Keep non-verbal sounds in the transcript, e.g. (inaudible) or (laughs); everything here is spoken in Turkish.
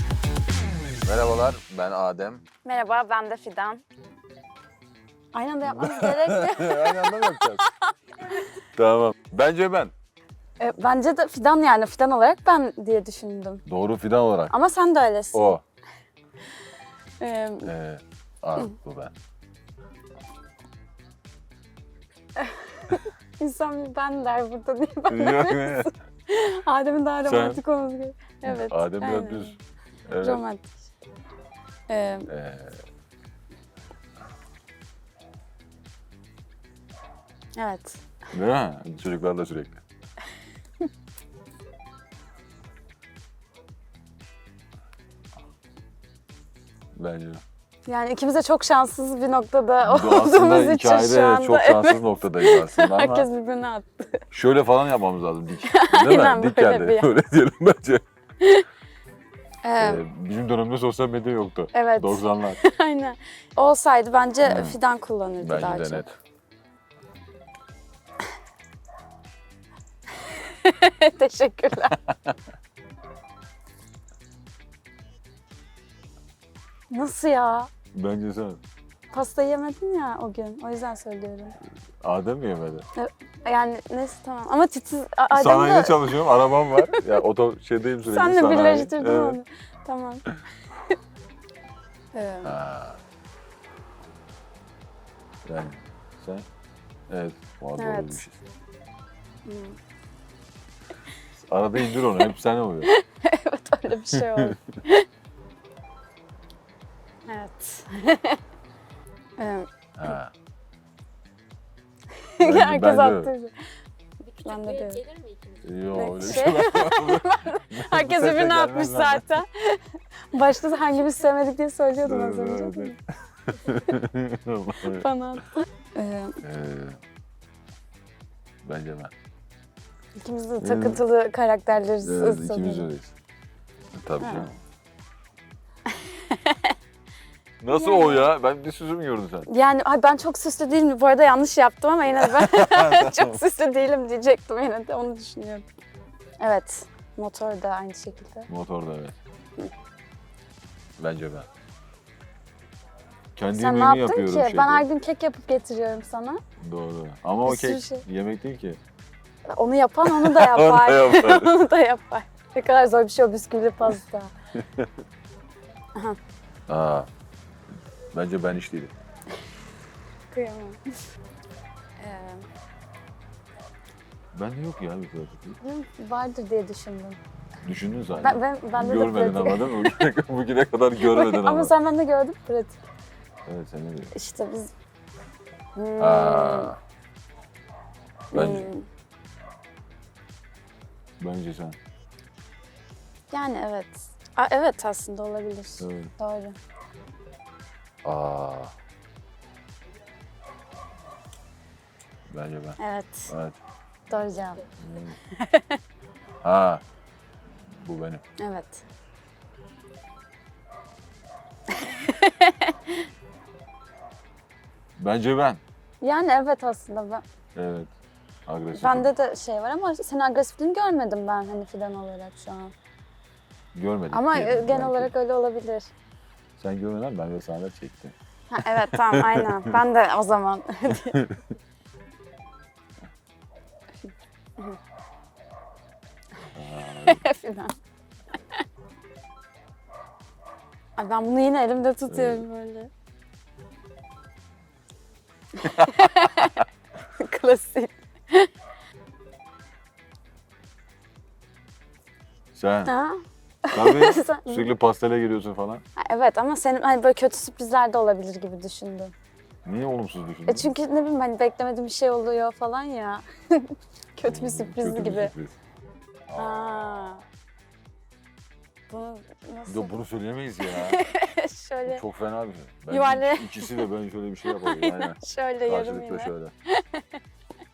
Merhabalar, ben Adem. Merhaba ben de Fidan. Aynı anda (laughs) yapmamız gerekmiyor. Aynı anda mı yapacağız? tamam. Bence ben. E, bence de fidan yani fidan olarak ben diye düşündüm. Doğru fidan olarak. Ama sen de öylesin. O. (laughs) E, Ee, aa, bu ben. (laughs) insan bir ben der burada niye (laughs) ben Adem'in daha Sen- romantik olması gerekiyor. Evet. Adem biraz aynen. düz. Evet. Romantik. E, Ee, evet. mi? Çocuklarla sürekli. Bence. Yani ikimiz de çok şanssız bir noktada Bu aslında olduğumuz için hikayede şu anda. çok şanssız evet. noktadayız aslında ama Herkes birbirine attı. şöyle falan yapmamız lazım dik. Değil (laughs) Aynen, mi? Dik böyle bir yer. (laughs) Öyle diyelim bence. Ee, Ee, bizim dönemde sosyal medya yoktu. evet. 90'lar. (laughs) Aynen. Olsaydı bence Hmm. fidan kullanırdı daha Bence de çok. net. Teşekkürler. Nasıl ya? Bence sen. Pasta yemedin ya o gün. O yüzden söylüyorum. Adem mi yemedi? Yani neyse tamam. Ama titiz... A- Adem Sanayide de... çalışıyorum, arabam var. ya oto şeydeyim sürekli. Sen de sanayi. birleştirdin Evet. onu. Tamam. (laughs) Ee, Ha. Yani sen? Evet. Var Evet. doğru hmm. Arada indir onu. Hep sen oluyor. (laughs) evet öyle bir şey oldu. (laughs) evet. (laughs) Ee, Ha. Bence- Herkes bence attı. Ben de diyorum. Gelir mi ikiniz? Yok Ne? öyle bir Şey- var. (laughs) Herkes birbirine gelmez atmış benden. zaten. (laughs) Başta hangimiz sevmedik diye söylüyordun az Evet, önce. evet. değil mi? Bana attı. Ee, Ee, bence ben. ikimiz de takıntılı karakterleriz Evet, sanırım. ikimiz öyleyiz. Tabii Ha. canım. Nasıl o ya? Ben bir süzüm gördüm sen. Yani ay ben çok süslü değilim. Bu arada yanlış yaptım ama yine de ben (laughs) (laughs) çok süslü değilim diyecektim yine de onu düşünüyorum. Evet. Motor da aynı şekilde. Motorda evet. Bence ben. Kendi Sen ne yemeğimi yaptın yapıyorum ki? şeyde. Ben her gün kek yapıp getiriyorum sana. Doğru. Ama o Bir sürü kek şey. yemek değil ki. Onu yapan onu da (laughs) Onu yapar. da yapar. onu da yapar. Ne kadar zor bir şey o bisküvili pasta. Aa. Bence ben hiç değilim. Kıyamam. Ee, Bende yok ya bir pratik. vardır diye düşündüm. Düşündün zaten. Ben, ben, bende de Görmedin pratik. ama değil mi? Bugüne, (laughs) bugüne kadar (laughs) görmedin ama. ama sen bende gördün pratik. Evet sen ne diyorsun? İşte biz... Hmm, Aa. Bence, hmm. bence sen. Yani evet. Aa, evet aslında olabilir. Evet. Doğru. Aa. Bence ben. Evet. Evet. Doğru cevap. Ha. Bu benim. Evet. Bence ben. Yani evet aslında ben, Evet. Agresif. bende de şey var ama senin agresifliğini görmedim ben hani fidan olarak şu an. Görmedik. Ama e, genel belki. olarak öyle olabilir. Sen görmeden ben de sana çektim. Ha, evet tamam aynen. Ben de o zaman. (laughs) (laughs) fidan. Ay ben bunu yine elimde tutuyorum böyle. (laughs) Klasik. Sen. Ha? Sen- sürekli pastele giriyorsun falan. Evet ama senin hani böyle kötü sürprizler de olabilir gibi düşündüm. Niye olumsuz düşündün? E çünkü ne bileyim hani beklemediğim bir şey oluyor falan ya. (laughs) kötü bir sürpriz Kötü bir gibi. sürpriz. Aa. Bunu nasıl? Yo, bunu söyleyemeyiz ya. (laughs) şöyle Çok fena bir şey. Ben Yuvarlaya- ikisi de ben şöyle bir şey yapalım. (laughs) Aynen. şöyle yarım Karşılıklı yine. şöyle.